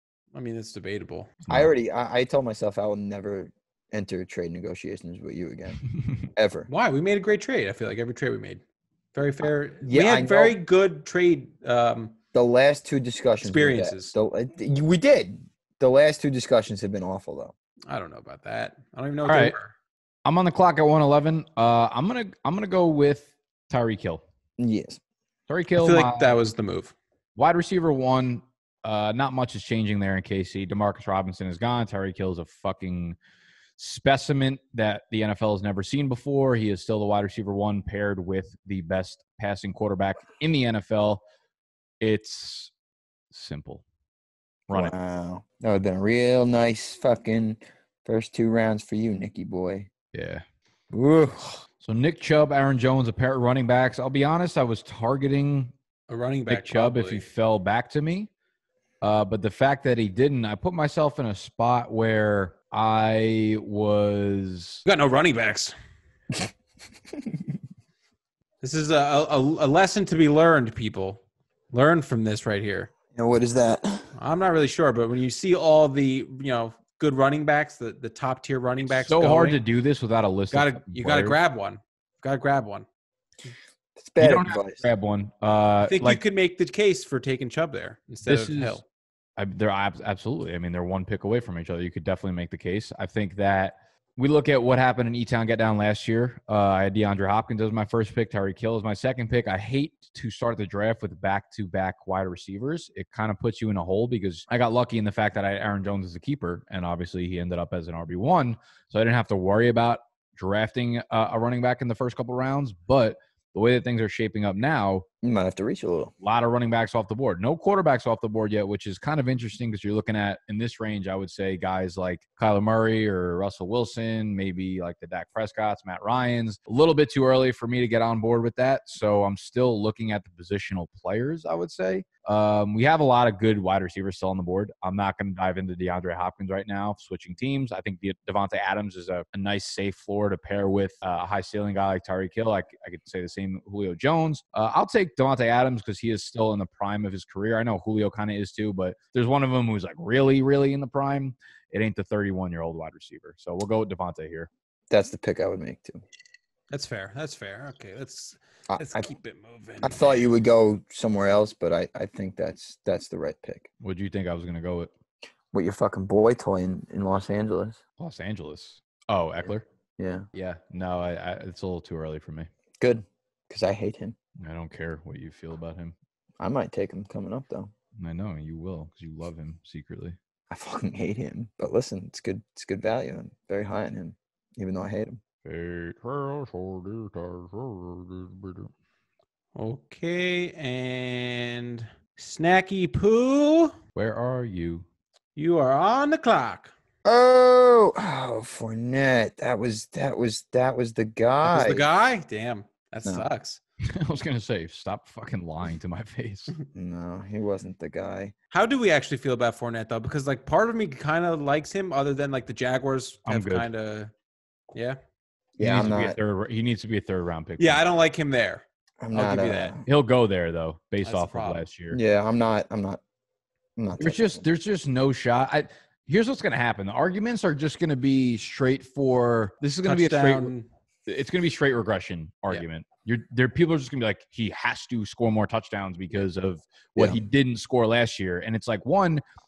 I mean, it's debatable. I already I, I told myself I will never enter trade negotiations with you again. Ever. Why? We made a great trade. I feel like every trade we made, very fair. Yeah, we had very good trade. Um, The last two discussions were bad. Experiences. The, uh, we did. The last two discussions have been awful though. I don't know about that. I don't even know All what they were. I'm on the clock at 111. Uh, I'm gonna I'm gonna go with Tyreek Hill. Yes. Tyreek I feel like that was the move. wide receiver one. Uh, not much is changing there in KC. Demarcus Robinson is gone. Tyreek Hill is a fucking specimen that the NFL has never seen before. He is still the wide receiver one paired with the best passing quarterback in the NFL. It's simple. Run it. Wow. That would have been a real nice fucking first two rounds for you, Nicky boy. Yeah. Ooh. So Nick Chubb, Aaron Jones, a pair of running backs. I'll be honest, I was targeting A running back. Nick Chubb if he fell back to me. Uh, but the fact that he didn't, I put myself in a spot where I was. We got no running backs. This is a, a, a lesson to be learned, people. Learn from this right here. And what is that? I'm not really sure, but when you see all the you know good running backs, the, the top tier running backs, so hard to do this without a list. Gotta you gotta grab one. Gotta grab one. It's You bad don't have to advice. grab one. Uh, I think like you could make the case for taking Chubb there instead this of is. Hill. I, they're absolutely. I mean, they're one pick away from each other. You could definitely make the case. I think that we look at what happened in E-Town Get Down last year. Uh, I had DeAndre Hopkins as my first pick. Tyreek Hill is my second pick. I hate to start the draft with back-to-back wide receivers. It kind of puts you in a hole because I got lucky in the fact that I had Aaron Jones as a keeper, and obviously he ended up as an RB one, so I didn't have to worry about drafting uh, a running back in the first couple rounds. But the way that things are shaping up now, You might have to reach a little. a lot of running backs off the board. No quarterbacks off the board yet, which is kind of interesting because you're looking at in this range, I would say guys like Kyler Murray or Russell Wilson, maybe like the Dak Prescott's, Matt Ryan's. A little bit too early for me to get on board with that. So I'm still looking at the positional players, I would say. Um, we have a lot of good wide receivers still on the board. I'm not going to dive into DeAndre Hopkins right now, switching teams. I think De- Davante Adams is a, a nice, safe floor to pair with uh, a high ceiling guy like Tyreek Hill. I could say the same Julio Jones. Uh, I'll take Davante Adams because he is still in the prime of his career. I know Julio kind of is too, but there's one of them who's like really, really in the prime. It ain't the 31 year old wide receiver. So we'll go with Davante here. That's the pick I would make too. That's fair. That's fair. Okay, let's let's I, keep it moving. I thought you would go somewhere else, but I, I think that's that's the right pick. What do you think I was going to go with? With your fucking boy toy in, in Los Angeles. Los Angeles. Oh, Ekeler? Yeah. Yeah. No, I, I, it's a little too early for me. Good. Because I hate him. I don't care what you feel about him. I might take him coming up though. I know you will because you love him secretly. I fucking hate him. But listen, it's good it's good value. I'm very high on him, even though I hate him. Okay, and Snacky Poo, Where are you? you are on the clock. Oh, oh, Fournette. That was that was that was the That guy. was the guy? Damn, that No. sucks. I was gonna say, stop fucking lying to my face. No, he wasn't the guy. How do we actually feel about Fournette though? Because like part of me kind of likes him, other than like the Jaguars I'm have good. kind of, yeah, He Yeah, needs I'm to be a not. third. He needs to be a third round pick. yeah. I don't like him there. I'm I'll not. give you uh, that. He'll go there though, based off of last year. Yeah, I'm not. I'm not. I'm not. There's just him. there's just no shot. I here's what's gonna happen. The arguments are just gonna be straight for this is gonna be a straight Touchdown. It's going to be straight regression argument. You're there. People are just going to be like, he has to score more touchdowns because of what Yeah. he didn't score last year. And it's like, one,